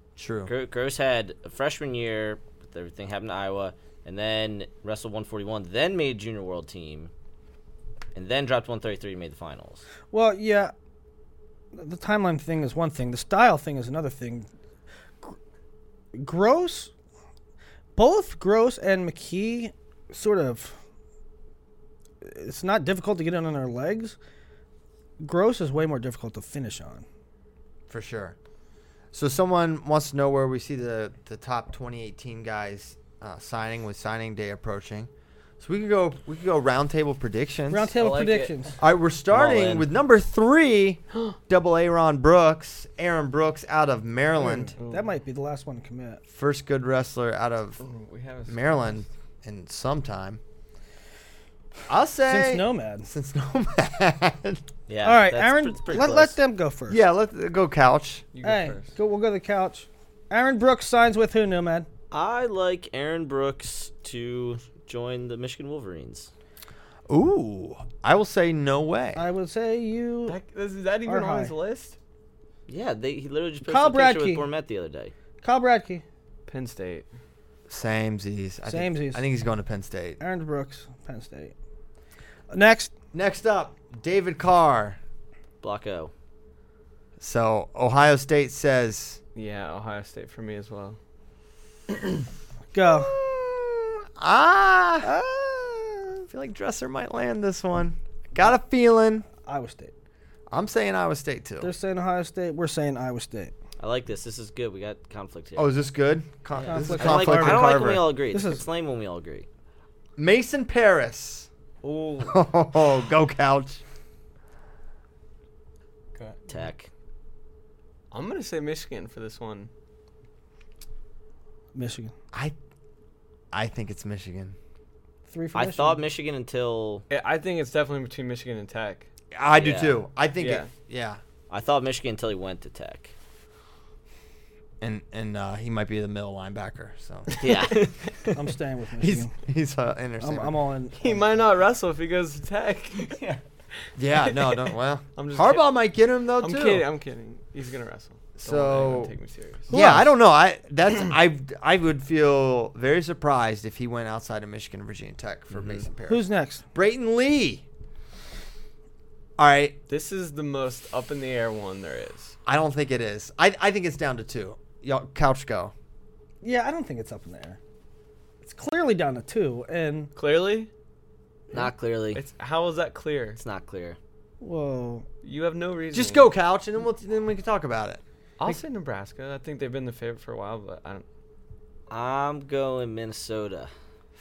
true. Gro- Gross had a freshman year with everything happened to Iowa, and then wrestled 141, then made junior world team, and then dropped 133 and made the finals. Well, yeah. the timeline thing is one thing. The style thing is another thing. Gr- Gross, both Gross and McKee, sort of. It's not difficult to get in on their legs. Gross is way more difficult to finish on. for sure. So someone wants to know where we see the the top 2018 guys uh, signing with signing day approaching. So we could go we could go roundtable predictions. Roundtable like it. predictions. All right, we're All starting in. with number three, double Aaron Brooks, Aaron Brooks out of Maryland, Mm. That might be the last one to commit. first good wrestler out of We have a Maryland in some time. I'll say Since Nomad. Since Nomad. Yeah. All right, that's Aaron, pre- it's pretty let, close. let them go first. yeah, let's go couch. You go Hey, first. go, we'll go to the couch. Aaron Brooks signs with who, Nomad? I like Aaron Brooks to join the Michigan Wolverines. Ooh, I will say no way. I would say you. That, is is that even Or on his high. list? Yeah, they, he literally just posted Kyle a picture Bradke. with Bourmet the other day. Kyle Bradke, Penn State. Samesies. I think- Samesies. I think he's going to Penn State. Aaron Brooks, Penn State. Next, Next up, David Carr. Block O. So Ohio State says, Yeah, Ohio State for me as well. go. Mm, ah, I feel like Dresser might land this one. Got a feeling. Iowa State. I'm saying Iowa State too. They're saying Ohio State. We're saying Iowa State. I like this. This is good. We got conflict here. oh, is this good? Con- This is Conflict. I don't like, conflict I don't with like when Carver. we all agree. This This is- is lame when we all agree. Mason Paris. Oh, Oh, go couch. Tech. I'm gonna say Michigan for this one. Michigan. I, I think it's Michigan. Three for I Michigan. thought Michigan until I- I think it's definitely between Michigan and Tech. I do Yeah. too. I think Yeah. it. Yeah. I thought Michigan until he went to Tech. And and uh, he might be the middle linebacker. So Yeah. I'm staying with he's Michigan. he's uh, interesting. I'm, I'm all in. He might not wrestle if he goes to Tech. Yeah, no, don't. Well, I'm just Harbaugh kidding. might get him though I'm too. kidding. I'm kidding. He's gonna wrestle. Don't let anyone So- take me serious. yeah, I don't know. I that's I I would feel very surprised if he went outside of Michigan, or Virginia Tech for Mason Paris. Mm-hmm. Who's next? Brayton Lee? All right, This is the most up in the air one there is. I don't think it is. I I think it's down to two. Y'all, couch go. Yeah, I don't think it's up in the air. It's clearly down to two, and Clearly, not clearly. It's, it's how is that clear? not clear. whoa, You have no reason. Just go couch, and then we'll then we can talk about it. I'll say Nebraska. I think they've been the favorite for a while, but I don't. I'm going Minnesota.